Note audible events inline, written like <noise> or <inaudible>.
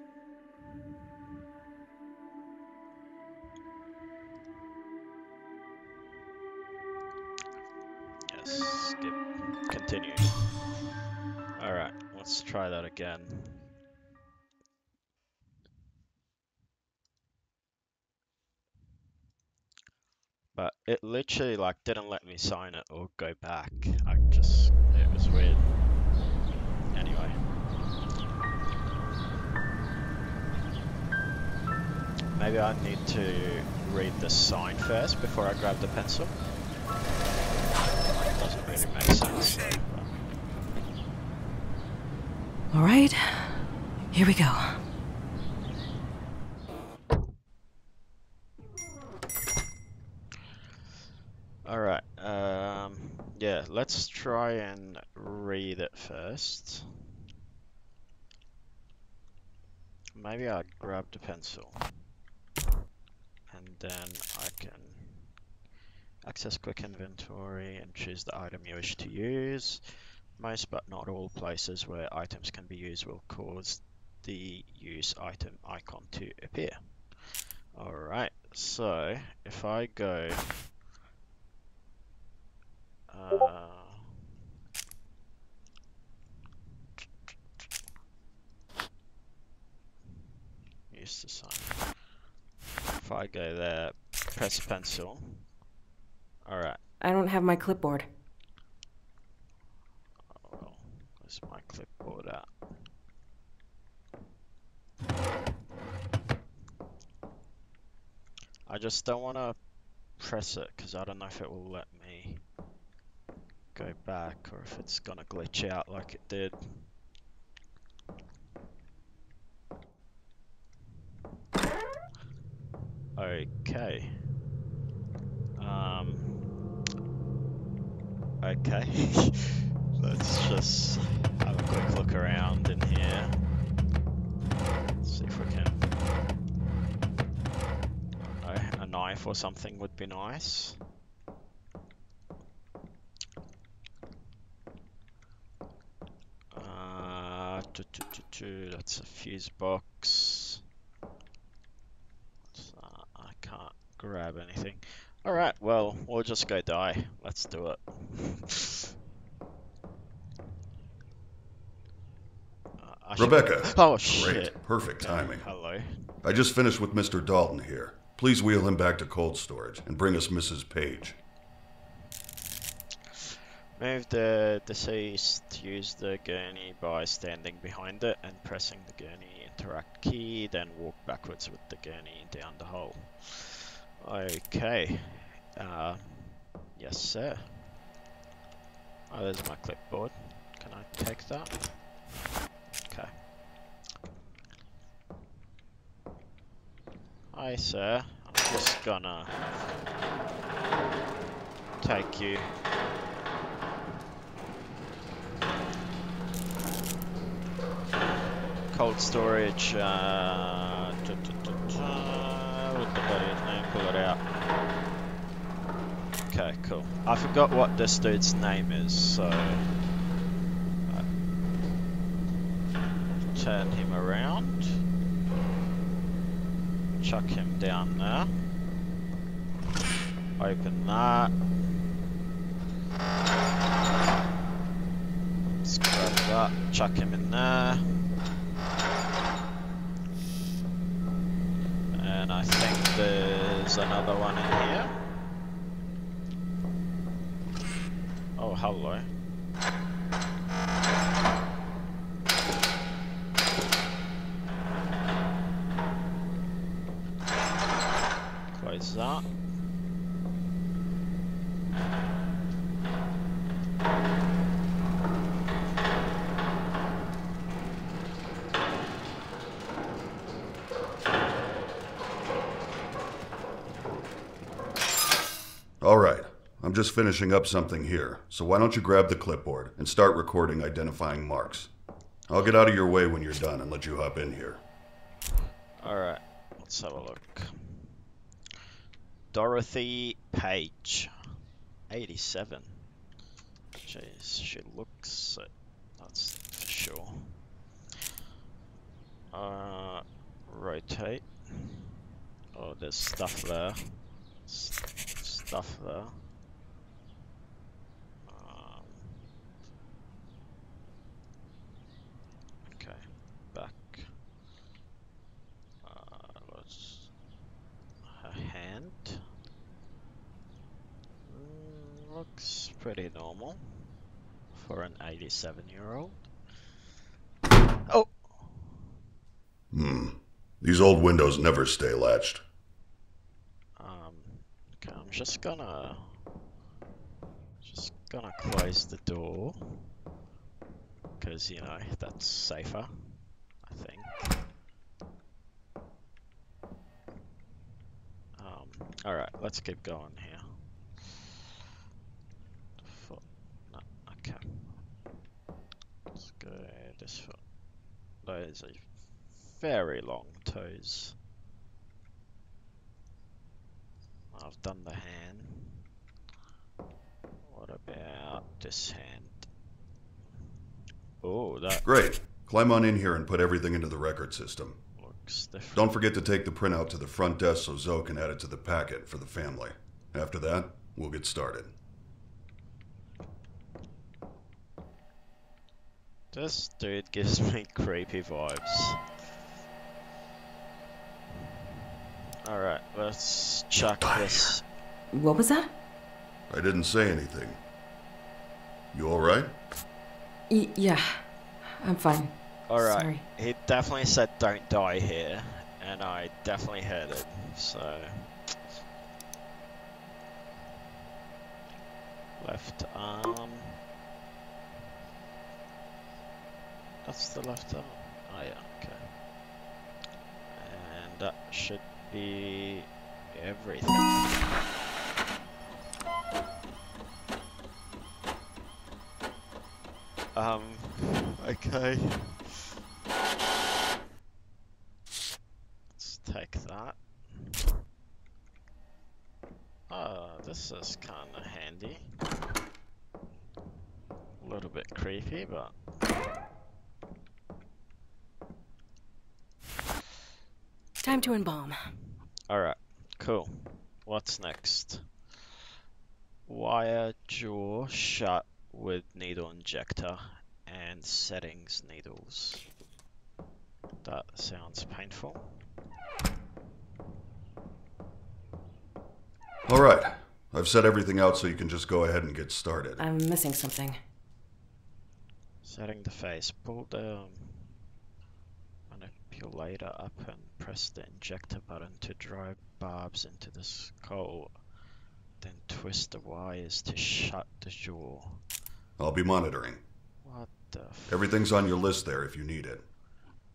Continue. Alright, let's try that again. But it literally like didn't let me sign it or go back. I just it was weird. Anyway. Maybe I need to read the sign first before I grab the pencil. Doesn't really make sense. All right, here we go. Alright, um, yeah, let's try and read it first. Maybe I'd grab the pencil. And then I can access quick inventory and choose the item you wish to use. Most but not all places where items can be used will cause the use item icon to appear. Alright, so if I go uh, use the sign. If I go there, press pencil. Alright, I don't have my clipboard. oh, well, where's my clipboard at? I just don't want to press it because I don't know if it will let me go back or if it's gonna glitch out like it did. Okay. Um. Okay. <laughs> Let's just have a quick look around in here. See if we can. I don't know, a knife or something would be nice. Uh, that's a fuse box. So, I can't grab anything. Alright, well, we'll just go die. Let's do it. Uh, should- Rebecca. <laughs> Oh, Great. shit. Perfect timing. Hello. I just finished with Mr. Dalton here. Please wheel him back to cold storage and bring us Mrs. Page. Move the deceased, use the gurney by standing behind it and pressing the gurney interact key, then walk backwards with the gurney down the hole. Okay. Uh, yes, sir. Oh, there's my clipboard. Can I take that? Okay. Hi, sir. I'm just gonna take you cold storage. Uh, tu- tu- tu- tu- what the bloody name? Pull it out. Okay, cool. I forgot what this dude's name is, so I turn him around, chuck him down there, open that. Let's grab that, chuck him in there. And I think there's another one in here. Oh, hello. Close that. Just finishing up something here, so why don't you grab the clipboard and start recording identifying marks? I'll get out of your way when you're done and let you hop in here. Alright, let's have a look. Dorothy Page. 87. Jeez, she looks it. That's for sure. Uh, rotate. Oh, there's stuff there. Stuff there. Um, okay, back. Uh, let's. Her hand. Mm, looks pretty normal for an 87 year old. Oh! Hmm. These old windows never stay latched. Um, okay, I'm just gonna. Just gonna close the door. Because, you know, that's safer. I think. Um, alright, let's keep going here. Foot. No, okay. Let's go this foot. Those are very long toes. I've done the hand. What about this hand? Oh, that Great. Climb on in here and put everything into the record system. looks different. Don't forget to take the printout to the front desk so Zoe can add it to the packet for the family. After that, we'll get started. This dude gives <laughs> me creepy vibes. Alright, let's chuck this. What was that? I didn't say anything. You alright? Yeah, I'm fine. Alright, he definitely said don't die here, and I definitely heard it, so. Left arm. That's the left arm. Oh yeah, okay. And that should be everything. Um, okay. Let's take that. Oh, this is kinda handy. A little bit creepy, but. Time to embalm. Alright, cool. What's next? Wire jaw shut with needle injector and settings needles. That sounds painful. Alright. I've set everything out so you can just go ahead and get started. I'm missing something. Setting the face. Pull the manipulator up and press the injector button to drive barbs into the skull. Then twist the wires to shut the jaw. I'll be monitoring. What the f- Everything's on your list there if you need it.